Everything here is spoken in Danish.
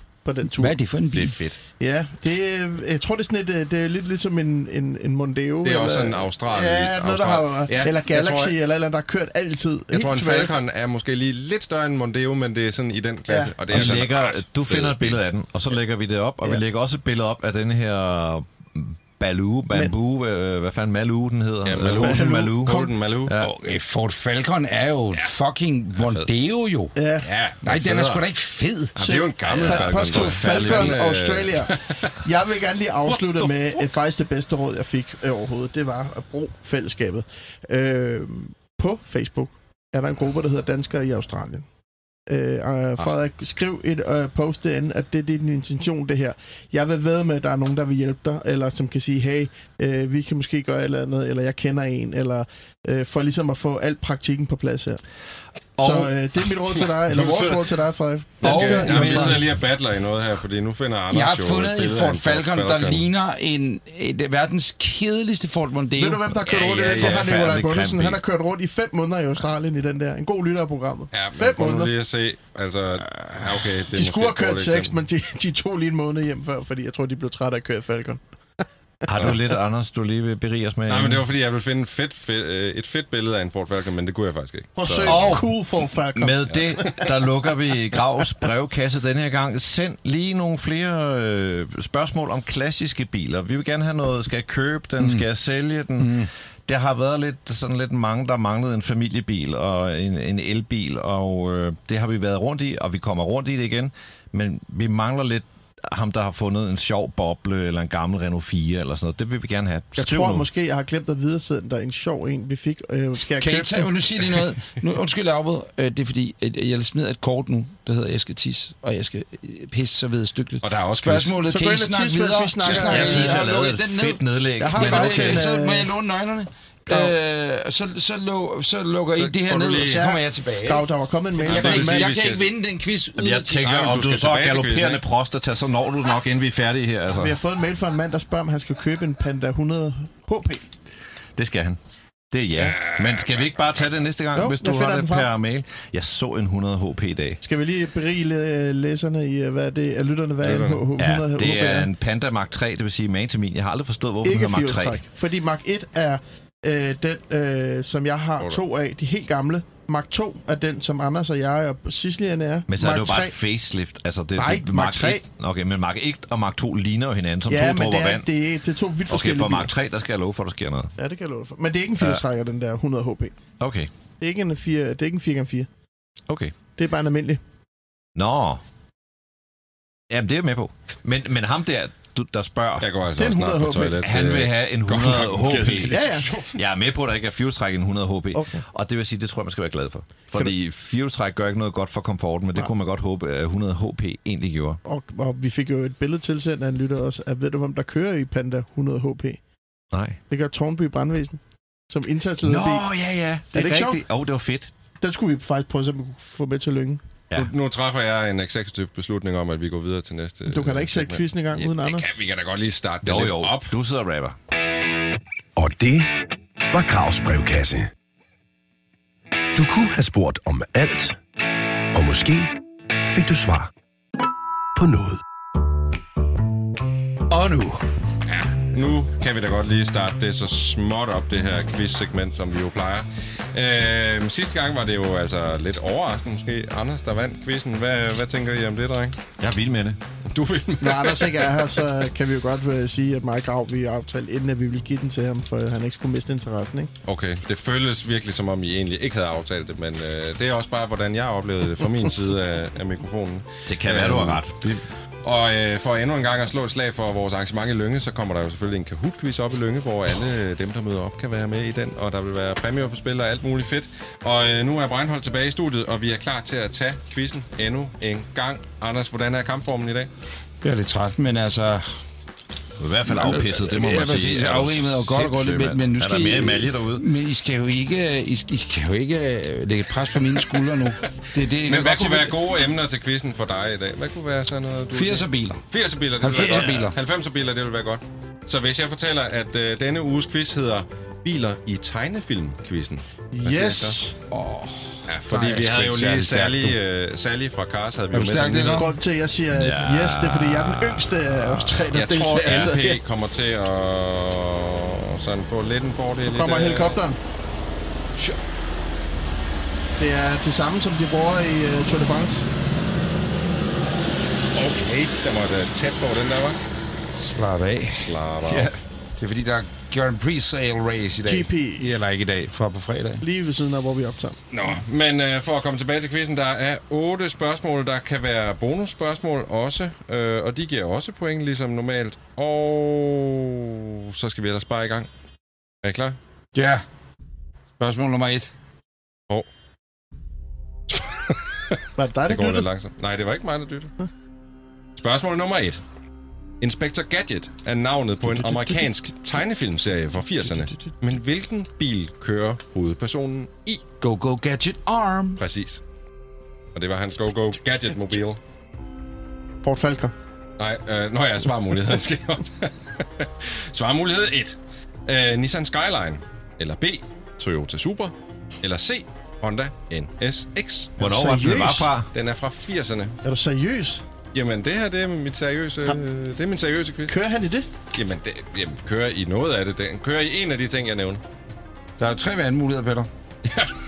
på den tur. Hvad er det for en bil? fedt. Ja, det, øh, jeg tror, det er, sådan et, øh, det er lidt ligesom en, en, en Mondeo. Det er også eller- sådan en australisk. Ja, noget, der har, ja, eller Galaxy, E tror, eller, et eller andet, der har kørt altid. Jeg Helt tror, en tilbage. Falcon er måske lige lidt større end Mondeo, men det er sådan i den klasse. Ja. Og det er Vi sådan lægger, ret du finder fed. et billede af den, og så lægger vi det op, og ja. vi Ja. lægger også et billede op af den her mm, Baloo, Bamboo, Men, øh, hvad fanden Maloo den hedder? Ja, Øh, Maloo. Golden Maloo. Maloo. Golden Malou. Ja. Og, øh, Ford Falcon er jo ja. fucking Mondeo, jo. Ja. Ja, Nej, den er sgu da ikke fed. Jamen, Ah, det er jo en gammel Fa- Falcon. påstå tror jeg. Falcon Øh, Australia. Jeg vil gerne lige afslutte med et, faktisk det bedste råd, jeg fik øh, overhovedet. Det var at bruge fællesskabet. Øh, på Facebook er der en gruppe, der hedder Danskere i Australien. Øh, og Frederik, skriv et øh, post derinde, at det, det er din intention, det her. Jeg vil ved med, at der er nogen, der vil hjælpe dig, eller som kan sige, hey, øh, vi kan måske gøre et eller andet, eller jeg kender en, eller øh, for ligesom at få alt praktikken på plads her. Og... Så Og- øh, det er mit råd til dig, eller Nu vores sidder- råd til dig, Frederik. øh, Og, Danskere i ja, vi Australien. sidder lige og battler i noget her, fordi nu finder Anders Jeg har jo et fundet en billede af Ford Falcon, der ligner en, et, verdens kedeligst Ford Mondeo. Ved du, hvem der har kørt Ja, rundt i ja, den? Det ja, har Nikolaj forfærdelig Bundesen. grim Han har kørt rundt i fem måneder i Australien i den der. En god lytter af programmet. Ja, men fem prøv nu måneder. lige at se. Altså, ja, okay, det er De skulle måske have et kørt dårligt seks, eksempel. men de, de tog lige en måned hjem før, fordi jeg tror, de blev trætte af at køre i Falcon. Har du lidt, Anders, du lige vil berige os med? Nej, men det var fordi, jeg ville finde en fedt, fedt, øh, et fedt billede af en Ford Falcon, men det kunne jeg faktisk ikke. Prøv at Så- søge Og- cool for Falcon. Med Med det, der lukker vi Gravs brevkasse denne her gang. Send lige nogle flere øh, spørgsmål om klassiske biler. Vi vil gerne have noget, skal jeg købe den, mm. skal jeg sælge den? Mm. Der har været lidt, sådan lidt mange, der manglede en familiebil og en, en elbil, og øh, det har vi været rundt i, og vi kommer rundt i det igen. Men vi mangler lidt ham, der har fundet en sjov boble, eller en gammel Renault 4, eller sådan noget. Det vil vi gerne have. Jeg Skriv tror nu. måske, jeg har glemt at videresende dig en sjov en, vi fik. Øh, skal jeg Kan I købe tage, den? nu siger lige noget. Nu, undskyld, Arved. Det er fordi, at jeg smider et kort nu, der hedder, jeg skal tisse, og jeg skal øh, pisse så ved stykket. Og der er også Spørgsmålet, quiz. kan I Så gå ind snakke og tisse, mens videre? vi snakker. Så Jeg I- synes, har jeg lavede lukket et den ned. fedt nedlæg. Jeg har men faktisk en, okay. Okay, øh, så må jeg låne nøglerne. Øh, så, så, lå, så lukker I det her går du ned, og lige- så kommer jeg tilbage. Grav, der var kommet en mail Jeg fra kan, en ikke, mand. jeg kan ikke vinde den quiz uden Jamen, jeg at tisse. tænker, Nej, men om du du skal så er tilbage til quizzen, galopperende ikke? prostata, så når du nok, inden vi er færdige her. Vi Altså. har fået en mail fra en mand, der spørger, om han skal købe en Panda 100 HP. Det skal han. Det er ja. Men skal vi ikke bare tage det næste gang, Jo, hvis jeg du finder har den det frem. per mail? Jeg så en 100 HP i dag. Skal vi lige berige øh, læserne i, øh, hvad er det er lytterne, hvad er en H- 100 Ja, HP? det er en Panda Mark 3, det vil sige main til min. Jeg har aldrig forstået, hvorfor den ikke hedder Mark 3. firehjulstræk. Fordi Mark 1 er øh, den, øh, som jeg har to af, de helt gamle. Mark 2 er den, som Anders og jeg og Sicilien er. Men så er Mark det jo bare 3 et facelift. Altså, det, Nej, det, Mark 3. 1 Okay, men Mark 1 og Mark 2 ligner jo hinanden som Ja, to men det dråber er, vand. det, er, det er to vidt Okay, forskellige for Mark biler. 3, der skal jeg love for, at der sker noget. Ja, det kan jeg love dig for. Men det er ikke en firestrækker, den der 100 HP. Det Okay, er ikke en, 4, det er ikke en 4x4. okay. Det er bare en almindelig. Nå. Jamen, det er jeg med på. Men, men ham der, du, der spørger, Jeg går altså øh, Det er en også snart 100 på toilet. HP. han vil have en 100 HP. Ja, ja. Jeg er med på, at der ikke er firehjulstræk i en 100 HP. Okay. Og det vil sige, det tror jeg, man skal være glad for. Fordi firehjulstræk gør ikke noget godt for komforten, men det kunne man godt håbe, at 100 HP egentlig gjorde. Og, og vi fik jo et billede tilsendt af en lytter også, at ved du, hvem der kører i Panda 100 HP? Nej. Det gør Tornby Brandvæsen, som indsatsleder. Nå, ja, ja. Det er, det det ikke sjovt? rigtigt. Åh, oh, det var fedt. Den skulle vi faktisk prøve, så vi kunne få med til lyngen. Ja. Nu, nu træffer jeg en eksekutiv beslutning om, at vi går videre til næste... øh, Du kan da ikke sætte segment. quizzen i gang uden det Anders. Kan, vi kan da godt lige starte den Jo, lidt jo. op. Du sidder og rapper. Og det var Gravs brevkasse. Du kunne have spurgt om alt, og måske fik du svar på noget. Og nu, Nu kan vi da godt lige starte det så småt op, det her quiz-segment, som vi jo plejer. Øh, sidste gang var det jo altså lidt overraskende måske. Anders, der vandt quizzen. Hvad, hvad tænker I om det, dreng? Jeg er vild med det. Du vil Når Anders ikke er her, så kan vi jo godt øh, sige, at mig og Grav, vi har aftalt, inden at vi ville give den til ham, for han ikke skulle miste interessen, ikke? Okay, det føles virkelig som om, I egentlig ikke havde aftalt det, men øh, det er også bare, hvordan jeg oplevede det fra min side af, af mikrofonen. Det kan være, du har ret. Vi- Og øh, for endnu en gang at slå et slag for vores arrangement i Lønge, så kommer der jo selvfølgelig en Kahoot-quiz op i Lønge, hvor alle øh, dem, der møder op, kan være med i den, og der vil være præmier på spil og alt muligt fedt. Og øh, nu er Breinholt tilbage i studiet, og vi er klar til at tage quizzen endnu en gang. Anders, hvordan er kampformen i dag? Jeg er lidt træt, men altså... Du er i hvert fald afpisset, det må ja, man præcis. sige. Afrimet og godt og godt, Sindssygt, men, men nu mand. skal Er der mere I- emalje derude? Men I skal jo ikke, I skal, I skal jo ikke øh, lægge et pres på mine skuldre nu. Det, er det, jeg kan Men hvad godt kunne se- være gode emner til quizzen for dig i dag? Hvad kunne være sådan noget? du- 80'er biler. 80'er biler, det 90'er ville biler. være godt. 90'er biler, det ville være godt. Så hvis jeg fortæller, at øh, denne uges quiz hedder Biler i tegnefilm-quizzen. Hvad siger I så? Yes! Ja, fordi Nej, jeg vi er havde sgu jo ikke lige Sally, særlig stærk, øh, Sally fra Cars havde vi Er jo du med. stærk, som det er nyhed. godt? Grunden til, at jeg siger, at Ja. yes, det er, fordi jeg er den yngste af os tre, der Jeg tror, deltager, altså, så LP kommer til at sådan få lidt øh, en fordel. her kommer i det. helikopteren. Det er det samme, som de bruger i uh, Tour de France. Okay, der var da tæt på den der, var. Slap af. Slap af. Ja. Det er fordi, der er gjort en pre-sale race i dag. GP. Eller ikke i dag, fra på fredag. Lige ved siden af, hvor vi optager. Nå, men øh, for at komme tilbage til quizzen, der er otte spørgsmål, der kan være bonusspørgsmål også, øh, og de giver også point, ligesom normalt. Og så skal vi ellers bare i gang. Er I klar? Ja. Spørgsmål nummer et. Var det dig, Det går der lidt lyttede? langsomt. Nej, det var ikke mig, der dyttede. Spørgsmål nummer et. Inspector Gadget er navnet på en amerikansk tegnefilmserie fra 80'erne. Men hvilken bil kører hovedpersonen i? Go, go, gadget, arm. Præcis. Og det var hans Go-Go Gadget-mobil. Ford Falker. Nej, øh, når jeg ja, svarmuligheden skal jeg også. Svarmulighed 1. Øh, Nissan Skyline. Eller B. Toyota Supra. Eller C. Honda NSX. Hvornår var det, den var Seriøst? fra? Altså, Den er fra 80'erne. Er du seriøs? Jamen, Jamen, det her, det er mit seriøse, øh, det er min seriøse quiz. kører han i det? Jamen, det, jamen, kører I noget af det? Den kører I en af de ting, jeg nævner. Der er jo tre valgmuligheder, Peter.